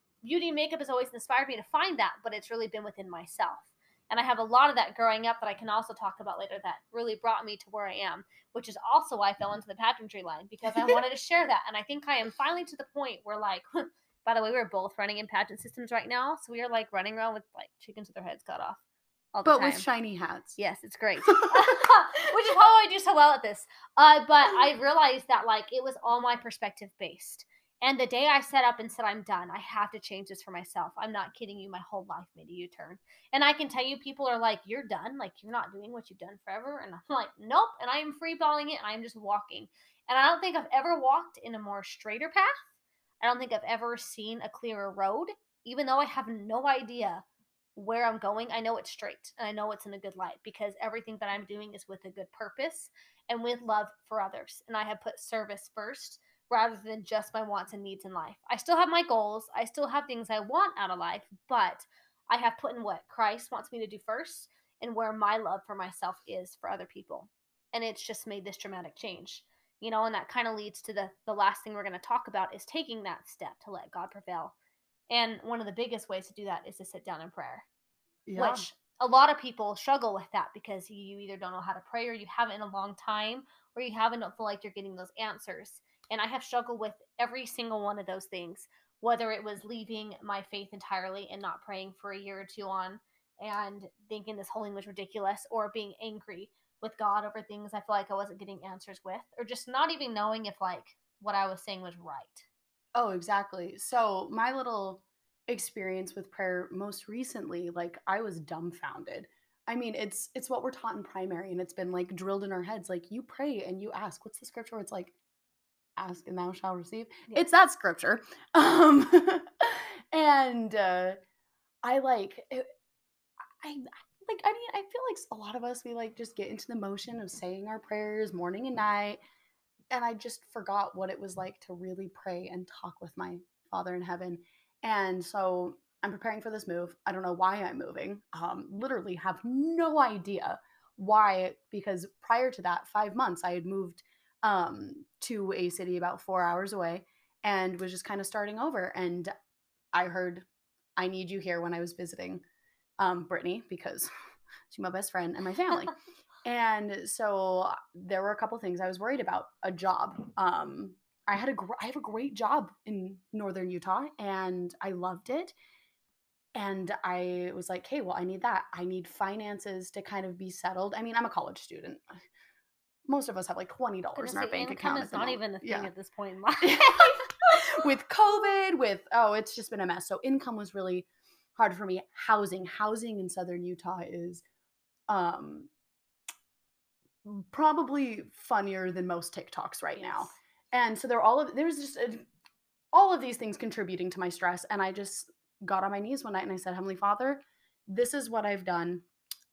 beauty and makeup has always inspired me to find that, but it's really been within myself. And I have a lot of that growing up that I can also talk about later that really brought me to where I am, which is also why I fell into the pageantry line because I wanted to share that. And I think I am finally to the point where, like, by the way, we're both running in pageant systems right now. So we are like running around with like chickens with their heads cut off. All the But time. with shiny hats. Yes, it's great. Which is how I do so well at this. Uh, but I realized that like it was all my perspective based. And the day I set up and said I'm done, I have to change this for myself. I'm not kidding you. My whole life made a U-turn. And I can tell you, people are like, "You're done. Like you're not doing what you've done forever." And I'm like, "Nope." And I am free balling it, and I'm just walking. And I don't think I've ever walked in a more straighter path. I don't think I've ever seen a clearer road, even though I have no idea where I'm going, I know it's straight and I know it's in a good light because everything that I'm doing is with a good purpose and with love for others. And I have put service first rather than just my wants and needs in life. I still have my goals, I still have things I want out of life, but I have put in what Christ wants me to do first and where my love for myself is for other people. And it's just made this dramatic change. You know, and that kind of leads to the the last thing we're going to talk about is taking that step to let God prevail. And one of the biggest ways to do that is to sit down in prayer Yeah. which a lot of people struggle with that because you either don't know how to pray or you haven't in a long time or you haven't don't feel like you're getting those answers and i have struggled with every single one of those things whether it was leaving my faith entirely and not praying for a year or two on and thinking this whole thing was ridiculous or being angry with god over things i feel like i wasn't getting answers with or just not even knowing if like what i was saying was right Oh, exactly. So my little experience with prayer most recently, like I was dumbfounded. I mean, it's it's what we're taught in primary, and it's been like drilled in our heads. Like you pray and you ask. What's the scripture? It's like, ask and thou shalt receive. Yeah. It's that scripture. Um, and uh, I like it, I like. I mean, I feel like a lot of us we like just get into the motion of saying our prayers morning and night and I just forgot what it was like to really pray and talk with my Father in heaven. And so I'm preparing for this move. I don't know why I'm moving. Um, literally have no idea why, because prior to that, five months, I had moved um, to a city about four hours away and was just kind of starting over. And I heard, I need you here when I was visiting um, Brittany because she's my best friend and my family. And so there were a couple things I was worried about. A job. Um, I had a gr- I have a great job in northern Utah, and I loved it. And I was like, "Hey, well, I need that. I need finances to kind of be settled. I mean, I'm a college student. Most of us have like twenty dollars in our bank account. the not moment. even a thing Yeah. at this point in life with COVID, with oh, it's just been a mess. So income was really hard for me. Housing, housing in southern Utah is um probably funnier than most TikToks right now. And so there are all of there's just a, all of these things contributing to my stress and I just got on my knees one night and I said, "Heavenly Father, this is what I've done